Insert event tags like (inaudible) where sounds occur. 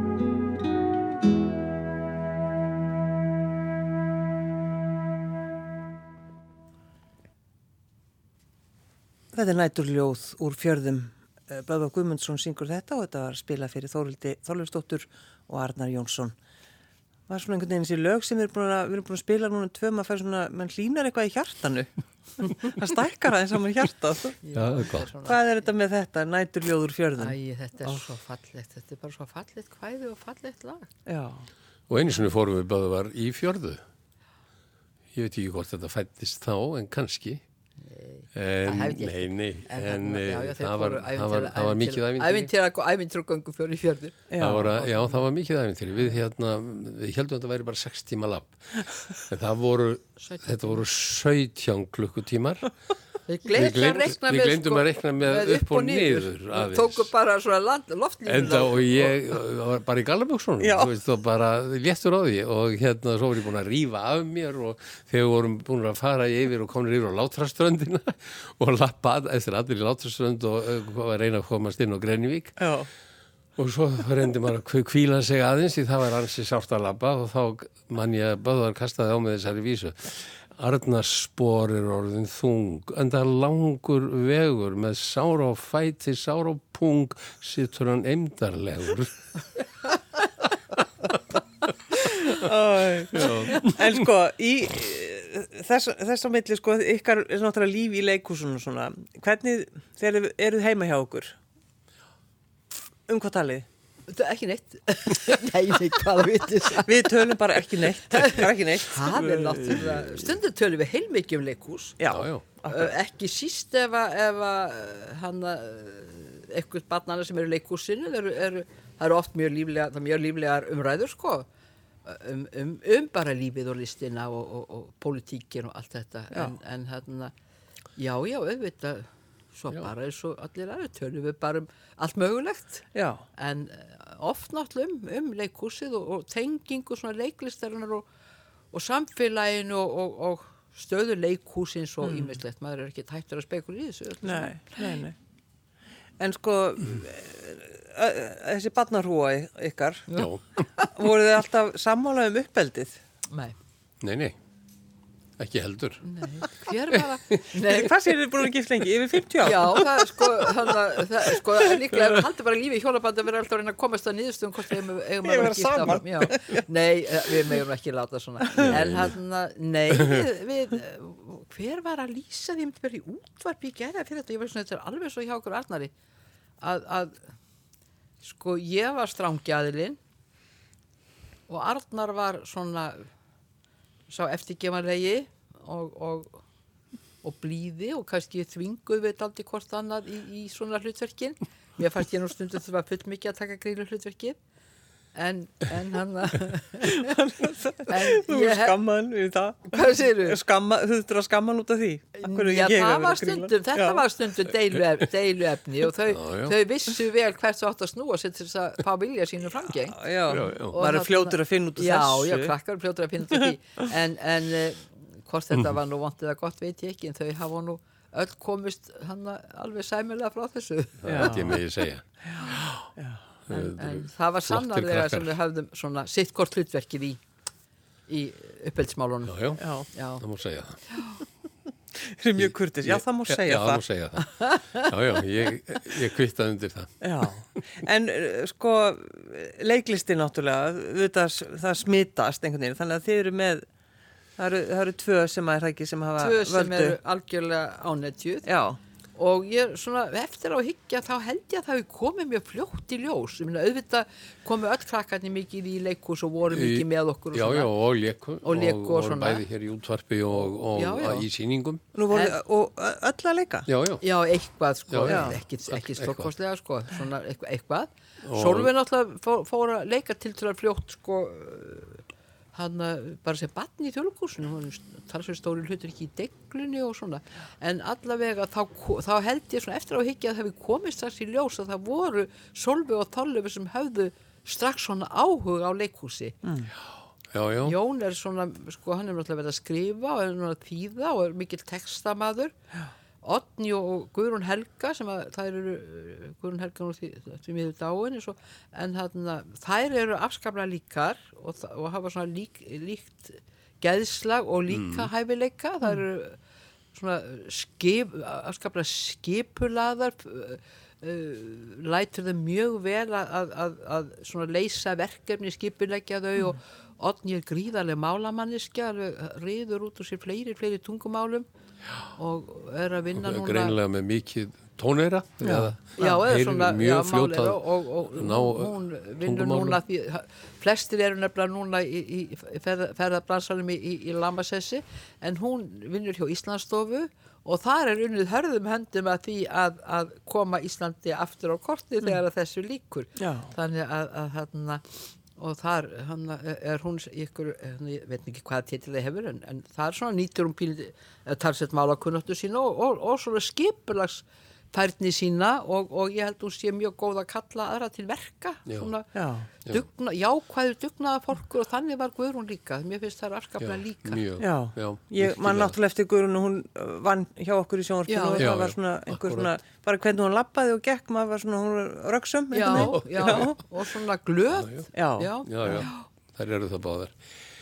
Þetta er næturljóð úr fjörðum. Böðvar Guðmundsson syngur þetta og þetta var spilað fyrir Þórildi Þorleifsdóttur og Arnar Jónsson. Það var svona einhvern veginn þessi lög sem við erum búin að, við erum búin að spila núna tvö, maður fær svona, mann hlýnar eitthvað í hjartanu. (laughs) Það stækkar aðeins saman hjartað. Já, það er gott. Hvað er þetta með þetta, næturljóð úr fjörðum? Æ, þetta er svo fallegt, þetta er bara svo fallegt kvæði og fallegt lag. Já, Og einu sinni fórum við báðu var í fjörðu. Ég veit ekki hvort þetta fættist þá, en kannski. Það nei, nei, En það, var, það, það mikið ævintýri. Ævintýra, ævintýra gangu fjóri fjörður. já. Það var, það mikið ævintýri. Við, hérna, við heldum að þetta væri bara 6 tíma lapp. (laughs) En það voru, 17 þetta voru 17 klukkutímar. Við Við glemdum að rekna við með, með upp og niður aðeins. Tóku bara svona land, loftlínulag. Enda og ég var bara í gallaböksunum, Já. þú veist, og bara léttur á því og hérna svo var ég búin að rífa af mér og þegar við vorum búin að fara yfir og komin yfir á Látraströndina (laughs) og lappa að- eftir allir í Látraströnd og var reyna að komast inn á Grenvík Já, og svo reyndi maður að kvíla sig aðeins því það var ansi sárt að lappa og þá mann ég að Böðvar kastaði á mig þessari vísu. Arnarspor er orðin þung, enda langur vegur með sár á fæti, sár á pung, sittur hann eimdarlegur. (laughs) en sko, í eh, þess, þess á milli, sko, ykkar er náttúrulega líf í leikúsunum svona. Hvernig, þegar þið eruð heima hjá okkur, um hvað talið? Er ekki neitt. (laughs) Nei. Við tölum bara ekki neitt, (laughs) ekki neitt. Það er náttúrulega, stundum tölum við heilmikið um leikhús. Já, Já, ekki síst ef að, ef að hann eitthvað barnana sem eru í leikhúsinu eru, eru, það oft mjög líflega, það er mjög líflegar umræður sko um, um, um bara lífið og listina og, og, og politíkin og allt þetta Já. en, en hérna já, já, auðvitað svo bara eins og allir aðra tölum við bara um allt mögulegt. Já, en eh, oft náttúrulega um, um leikhúsið og, og tengingu svona leiklistarinnar og, og samfélaginu og, og, og stöðu leikhúsins og ímislegt, maður er ekki tættur að spekula í þessu öllu nei, nei, nei. En sko, þessi barnarhúa ykkar, Já, voru þið alltaf sammála um uppeldið? Nei, nei, nei, ekki heldur. nei, hver var að Nei, Hvað sér þið búin að gift lengi? Yfir 50 ár? Já, það er sko, þannig að það er sko, líklega við haldum bara lífi í hjólabandi að vera alltaf að reyna að komast að nýðustum hvort við eigum, að vera vera gift saman. áfram. Já, nei, eh, við megum ekki láta svona. En hann, nei, við, við, hver var að lýsa því, ég myndi verið í útvarpi í gerða fyrir þetta, ég veist svona, þetta er alveg svo hjá okkur Arnari, að, að sko, ég var strángjaðilinn og Arnar var svona sá eftirgemanlegi og, og, og blíði og kannski þvinguð við aldrei hvort annað í, í svona hlutverkin. Mér fannst ég nú stundum það var full mikið að taka grílu hlutverkið en, en hann (laughs) en Þú ég er skamman við það. hvað segir Skamma, þú þurftur að skamman út af því. Já, ég að það var stundum, þetta Já. var stundum deiluefni, deiluefni og þau, Já, já. þau vissu vel hvert það átt að snúa sér til þess að fá vilja sínu framgeng Já, Já, já. Og maður er fljótur að finna út af já, þessu. Já, krakkar eru fljótur að finna út af því en, en uh, hvort þetta var nú vant eða gott veit ég ekki en þau hafa nú öll komist hann alveg sæmilega frá þessu Það er ég megi segja. En, en það var sannarlega sem við höfðum svona sitt hvort hlutverkið í í uppeldismálunum Já, já, Já, Já. það má segja það. það er mjög kurtis. Já, það má segja já, það. það. má segja það. Já, já, ég, ég kvittaði undir það. Já, en uh, sko leiklisti náttúrulega, það, það smitast einhvern veginn, þannig að þið eru með, það eru, það eru tvö sem að er ekki sem hafa tvö sem völdu. eru algjörlega ánættjuð Já, og ég svona eftir á að hyggja þá held ég að það hefur komið mjög fljótt í ljós ég meina auðvitað komu öll krakkarnir mikið í leikhús og voru mikið með okkur og Já, svona já, og leku. Og léku og voru bæði hér í útvarpi og, og Já, já. í sýningum. nú voru, En- og öll að leika. Já, já. Já, eitthvað sko, Já, já. ekki, ekki Eitthvað. stórkostlega sko, svona eitthvað. Og- Sólveig náttúrulega fór, fór að leika til til að fljótt sko hann bara sem batn í þjóðlugúsinu hann tala svo stóri hlutur ekki í deglunni og svona, en allavega þá, þá held ég svona eftir á að hyggja að það hefur komist strax í ljós að það voru Sólveig og Þorleifur sem höfðu strax svona áhuga á leikhúsi Já, já. Jón er svona, sko, hann er náttúrulega verið að skrifa og er náttúrulega að þýða og er mikill textamaður. Odni og Guðrún Helga sem að þær eru, Guðrún Helga nú því, því miður dáin og, en þarna, þær eru afskaplega líkar og, og hafa svona lík, líkt geðslag og líka hæfileika. Það eru svona skip, afskaplega skipulaðar uh, lætur þau mjög vel að, að, að, svona leysa verkefni, skipuleggja þau og Odni er gríðarlega málamanniska alveg riður út úr sér fleiri, fleiri tungumálum og er að vinna núna Greinilega með mikið tónera. Já, Já, eða svona mjög já, að og, og, og ná hún vinnur núna því, flestir eru nefnilega núna í, í ferða, ferðabransalum í, í, í Lambasessi en hún vinnur hjá Íslandsstofu og þar er unnið hörðum höndum að því að, að koma Íslandi aftur á korti þegar að þessu líkur Já. þannig að, að þarna og þar er hún ykkur, ég veit ekki hvaða titill það hefur en, en það er svona nýtur hún píl talsett málakunnáttu sína og, og, og svona skipulags færni sína og, og ég held hún sé mjög góð að kalla aðra til verka. Já. svona Já. dugna, jákvæður dugnaða fólkur og þannig var Guðrún líka. Mér finnst það afskaplega líka. Mjög, Já, já ég man náttúrulega eftir Guðrún og hún uh, vann hjá okkur í sjónvarpinu Já. og Já, það var svona einhver svona, bara hvernig hún lappaði og gekk, maður var svona, hún var röksum já, já, og svona glöð. Já. já, Já, já, þær eru það báðar.